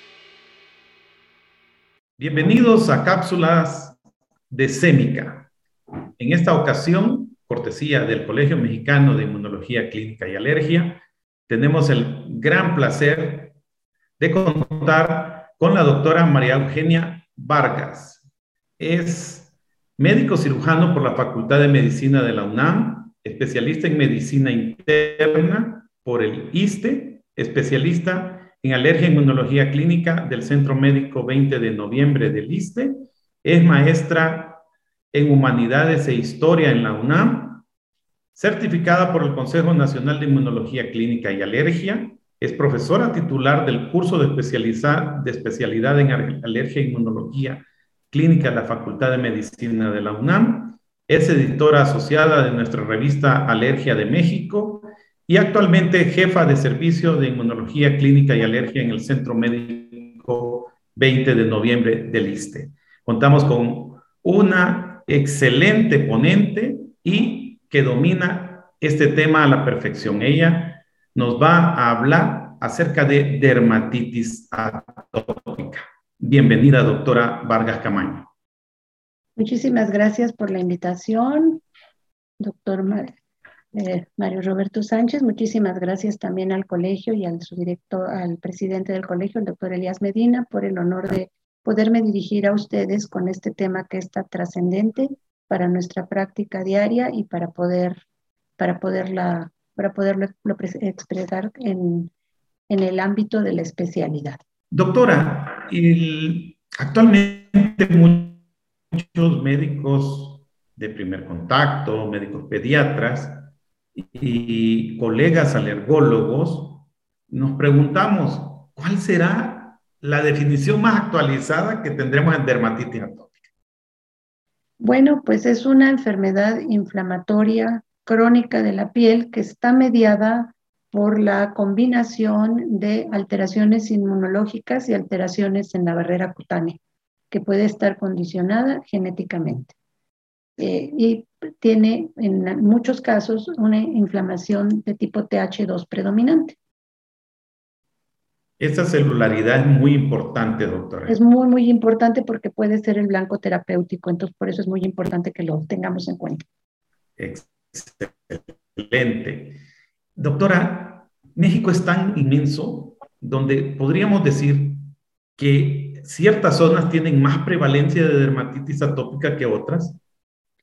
Bienvenidos a cápsulas de Sémica. En esta ocasión, cortesía del Colegio Mexicano de Inmunología Clínica y Alergia, tenemos el gran placer de contar con la doctora María Eugenia Vargas. Es médico cirujano por la Facultad de Medicina de la UNAM especialista en medicina interna por el ISTE, especialista en alergia e inmunología clínica del Centro Médico 20 de noviembre del ISTE, es maestra en humanidades e historia en la UNAM, certificada por el Consejo Nacional de Inmunología Clínica y Alergia, es profesora titular del curso de, de especialidad en alergia e inmunología clínica de la Facultad de Medicina de la UNAM es editora asociada de nuestra revista Alergia de México y actualmente jefa de servicio de inmunología clínica y alergia en el Centro Médico 20 de noviembre del ISTE. Contamos con una excelente ponente y que domina este tema a la perfección. Ella nos va a hablar acerca de dermatitis atópica. Bienvenida, doctora Vargas Camaño. Muchísimas gracias por la invitación, doctor eh, Mario Roberto Sánchez. Muchísimas gracias también al colegio y al, su director, al presidente del colegio, el doctor Elías Medina, por el honor de poderme dirigir a ustedes con este tema que está trascendente para nuestra práctica diaria y para poder para poderla para poderlo expresar en, en el ámbito de la especialidad. Doctora, actualmente muchos médicos de primer contacto, médicos pediatras y colegas alergólogos, nos preguntamos, ¿cuál será la definición más actualizada que tendremos en dermatitis atópica? Bueno, pues es una enfermedad inflamatoria crónica de la piel que está mediada por la combinación de alteraciones inmunológicas y alteraciones en la barrera cutánea que puede estar condicionada genéticamente. Eh, y tiene en muchos casos una inflamación de tipo TH2 predominante. Esta celularidad es muy importante, doctora. Es muy, muy importante porque puede ser el blanco terapéutico, entonces por eso es muy importante que lo tengamos en cuenta. Excelente. Doctora, México es tan inmenso donde podríamos decir que ciertas zonas tienen más prevalencia de dermatitis atópica que otras?